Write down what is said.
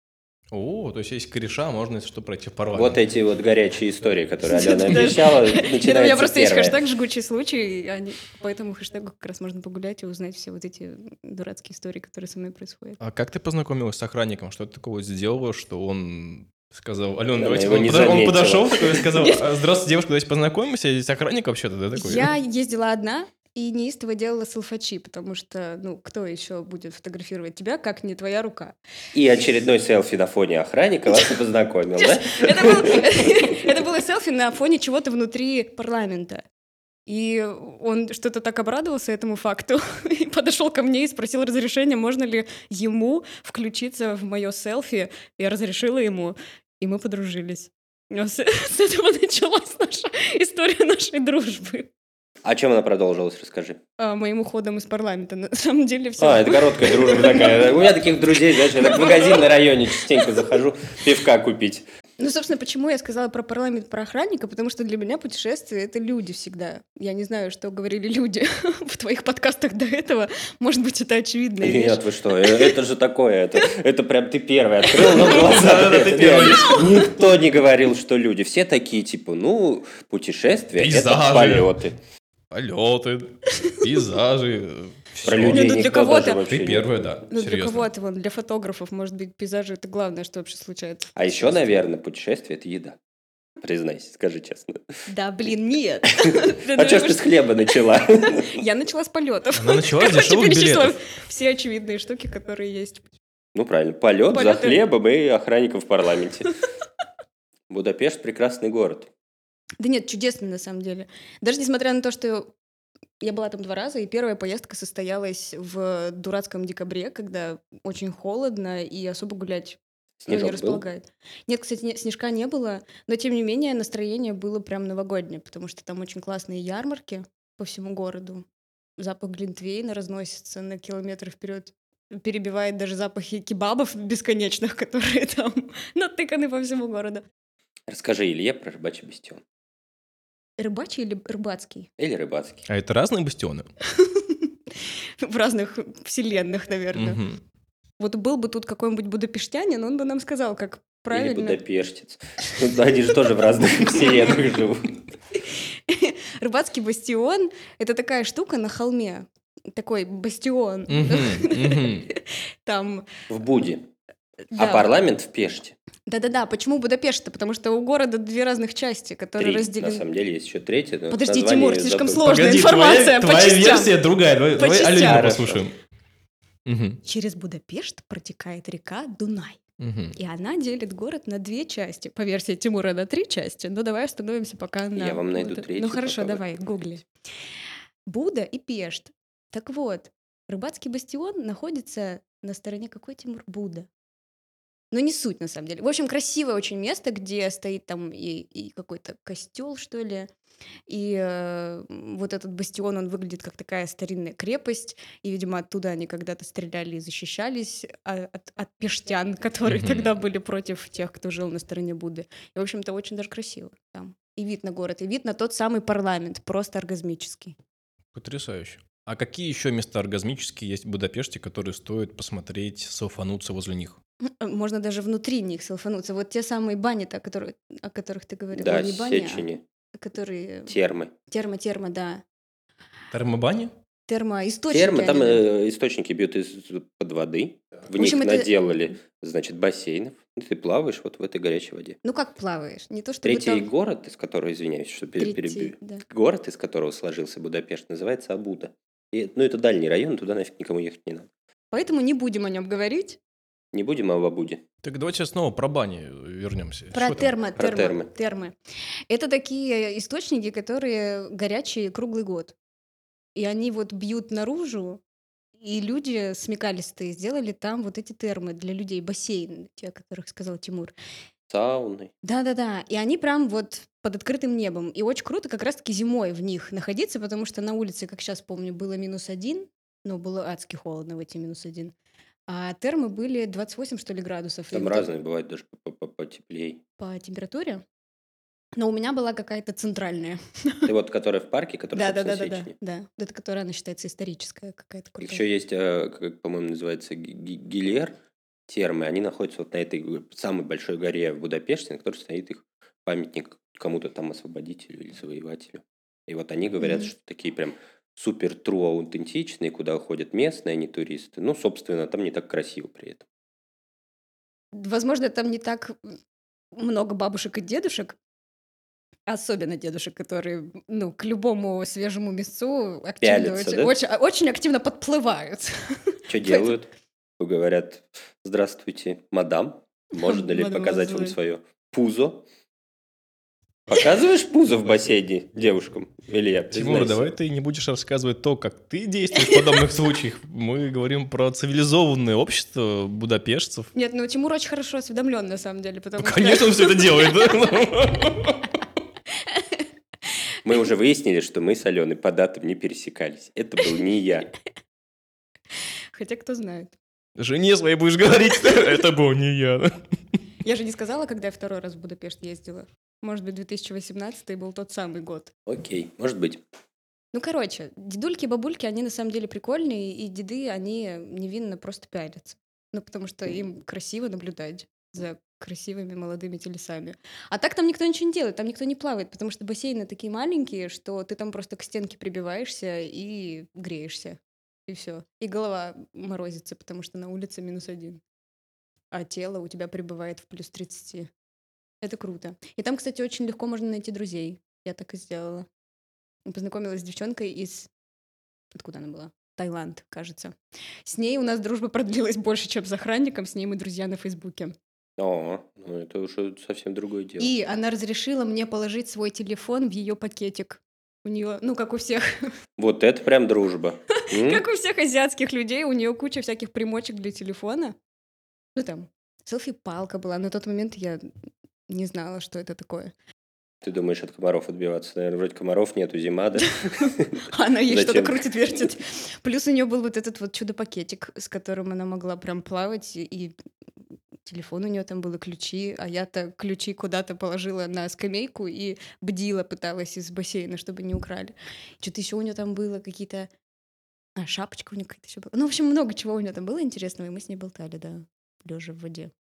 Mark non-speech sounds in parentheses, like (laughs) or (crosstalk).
О, то есть есть кореша, можно, если что, пройти в парламент. Вот эти вот горячие истории, которые (laughs) Алена Да. обещала, Я думаю, у меня начинается просто есть первое. хэштег «Жгучий случай», и они- по этому хэштегу как раз можно погулять и узнать все вот эти дурацкие истории, которые со мной происходят. А как ты познакомилась с охранником? Что ты такого сделала, что он сказал, Алена, Она давайте... его Он, не подо- он заметила. подошел такой и сказал, «А, здравствуйте, девушка, давайте познакомимся, я здесь охранник вообще-то, да, такой? Я ездила одна и неистово делала салфачи, потому что, ну, кто еще будет фотографировать тебя, как не твоя рука? (laughs) И очередной селфи на фоне охранника вас и познакомил, да? Это был, это было селфи, кофе на фоне чего-то внутри парламента. И он что-то так обрадовался этому факту (laughs) и подошел ко мне и спросил разрешения, можно ли ему включиться в мое селфи. Я разрешила ему, и мы подружились. У нас (laughs) С этого началась наша история нашей дружбы. А чем она продолжилась, расскажи. А, Моим уходом из парламента. На самом деле все. А, это короткая дружба такая. У меня таких друзей, знаешь, я так в магазин на районе частенько захожу пивка купить. Ну, собственно, почему я сказала про парламент, про охранника, потому что для меня путешествие — это люди всегда. Я не знаю, что говорили люди (laughs) в твоих подкастах до этого. Может быть, это очевидная вещь. Нет, вы что, э, это же такое, это, это прям ты первый открыл, но глаза. Да-да-да, ты первый. реально. Никто не говорил, что люди. Все такие, типа, ну, путешествия, это Пейзажи. полеты. Полеты, пейзажи, всё. Про людей Ну, да для никто кого-то. даже вообще Ты не- первая, да, Ну, для серьезно. кого-то, вон, для фотографов, может быть, пейзажи — это главное, что вообще случается. А еще, наверное, путешествие – это еда. Признайся, скажи честно. Ну, Да, блин, нет. (laughs) А ну что ж ты с хлеба начала? (laughs) Я начала с полетов. Она (laughs) начала с Короче, дешевых перечислила билетов. Все очевидные штуки, которые есть. Ну, правильно, полет за Полеты. хлебом и охранником в (laughs) парламенте. Будапешт – прекрасный город. Да нет, чудесно на самом деле. Даже несмотря на то, что я была там два раза, и первая поездка состоялась в э, дурацком декабре, когда очень холодно и особо гулять ну, не Снежок был? располагает. Нет, кстати, не- снежка не было, но тем не менее настроение было прям новогоднее, потому что там очень классные ярмарки по всему городу. Запах глинтвейна разносится на километры вперед, перебивает даже запахи кебабов бесконечных, (laughs) которые там натыканы по всему городу. Расскажи Илье про рыбачий бастион. Рыбачий или рыбацкий? Или рыбацкий. А это разные бастионы? (laughs) в разных вселенных, наверное. Мгм. Вот был бы тут какой-нибудь будапештянин, он бы нам сказал, как Или правильно. будапештец. (laughs) Ну, Они же тоже в (laughs) разных вселенных живут. Рыбацкий бастион — это такая штука на холме, такой бастион. Мгм, мгм. Там, В Буде. А да. парламент в Пеште. Да-да-да, почему Будапешт-то? Потому что у города две разных части, которые Три. На разделены. самом деле есть еще третья. но Подожди, название Тимур, я слишком забыл. сложная информация, твоя, твоя по частям. версия другая. Давай, По давай частям. Алину Хорошо. послушаем. Мгм, Через Будапешт протекает река Дунай, мгм. и она делит город на две части. По версии Тимура, на три части, но давай остановимся пока на... Я вам найду Буда- третью, Ну хорошо, пока вы давай, гугли. Буда и Пешт. Так вот, рыбацкий бастион находится на стороне какой Тимур Буда. Но Ну, не суть, на самом деле. В общем, красивое очень место, где стоит там и, и какой-то костел, что ли. И э, вот этот бастион, он выглядит как такая старинная крепость. И, видимо, оттуда они когда-то стреляли и защищались а- от, от пештян, которые Мгм. тогда были против тех, кто жил на стороне Будды. И, в общем-то, очень даже красиво там. И вид на город, и вид на тот самый парламент, просто оргазмический. (clears throat) Потрясающе. А какие еще места оргазмические есть в Будапеште, которые стоит посмотреть, софануться возле них? Э, Можно даже внутри них селфануться. Вот те самые бани-то, о которых, о которых ты говорил. Да, Ой, не бани, а Сечени, которые... термы. Термо-термо, да. Термобани? Термо-источники. Термы, там они, да. э, источники бьют из-под воды. В них общем, это- наделали, значит, бассейнов. И Ты плаваешь вот в этой горячей воде. Ну как плаваешь? Не то, чтобы Третий там... город, из которого, извиняюсь, что пере- Третий, перебью. да. Город, из которого сложился Будапешт, называется Абуда. И, ну, это дальний район, туда нафиг никому ехать не надо. Поэтому не будем о нем говорить. Не будем а в Абуде. Так давайте снова про бани э, вернемся. Про термо, Про термо, термы. термы. Это такие источники, которые горячие круглый год. И они вот бьют наружу, и люди смекалистые сделали там вот эти термы для людей, бассейн, те, о которых сказал Тимур. Сауны. Да-да-да, и они прям вот под открытым небом. И очень круто как раз-таки зимой в них находиться, потому что на улице, как сейчас помню, было минус один, но было адски холодно в эти минус один. А термы были 28, что ли, градусов. И Там вот разные бывают, даже по- по- потеплее. По температуре. Но у меня была какая-то центральная. Ты вот, которая в парке, которая собственно, Да-да-да-да. Сечени. Да, вот эта, которая, она считается историческая какая-то крутая. Еще есть, э, как, по-моему, называется Ги- Ги- Гильер термы. Они находятся вот на этой г- самой большой горе в Будапеште, на которой стоит их памятник кому-то там освободителю или завоевателю. И вот они говорят, Мгм. что такие прям супер тру аутентичные, куда уходят местные, а не туристы. Ну, собственно, там не так красиво при этом. Возможно, там не так много бабушек и дедушек, особенно дедушек, которые ну, к любому свежему мясу активно, Пялятся, очень, да? очень- а, очень активно подплывают. (laughs) Что Поэтому- делают? Говорят, здравствуйте, мадам, можно ли (laughs) Мадам, показать вам здравствуй. свое пузо? Показываешь пузо в бассейне девушкам? Или я? Тимур, давай ты не будешь рассказывать то, как ты действуешь в подобных случаях. Мы говорим про цивилизованное общество будапешцев. Нет, ну Тимур очень хорошо осведомлен, на самом Ну, деле, потому что... Ну, Конечно, он все (laughs) это делает. да? Мы уже выяснили, что мы с Аленой по датам не пересекались. Это был не я. (laughs) Хотя кто знает. (laughs) Жене своей будешь говорить, это был не я. Я же не сказала, когда я второй раз в Будапешт ездила. Может быть, 2018 был тот самый год. Окей, может быть. Ну, короче, дедульки и бабульки, они на самом деле прикольные, и деды, они невинно просто пялятся. Ну, потому что им красиво наблюдать за красивыми молодыми телесами. А так там никто ничего не делает, там никто не плавает, потому что бассейны такие маленькие, что ты там просто к стенке прибиваешься и греешься. И все. И голова морозится, потому что на улице минус один. А тело у тебя прибывает в плюс 30. Это круто. И там, кстати, очень легко можно найти друзей. Я так и сделала. Познакомилась с девчонкой из... Откуда она была? Таиланд, кажется. С ней у нас дружба продлилась больше, чем с охранником. С ней мы друзья на Фейсбуке. О, ну это уже совсем другое дело. И она разрешила мне положить свой телефон в ее пакетик. У нее, ну, как у всех, Вот это прям (laughs) дружба. М? как у всех азиатских людей, у нее куча всяких примочек для телефона. Ну, там, селфи-палка была. На тот момент я не знала, что это такое. Ты думаешь от комаров отбиваться? Наверное, вроде комаров нету, зима, (laughs) да? Она ей что-то Зачем? крутит, вертит. Плюс у нее был вот этот вот чудо-пакетик, с которым она могла прям плавать, и- и телефон у нее там был, и ключи, а я-то ключи куда-то положила на скамейку и бдила пыталась из бассейна, чтобы не украли. Что-то еще у нее там было, какие-то... А, шапочка у нее какая-то еще была. Ну, в общем, много чего у нее там было интересного, и мы с ней болтали, да, лежа в воде.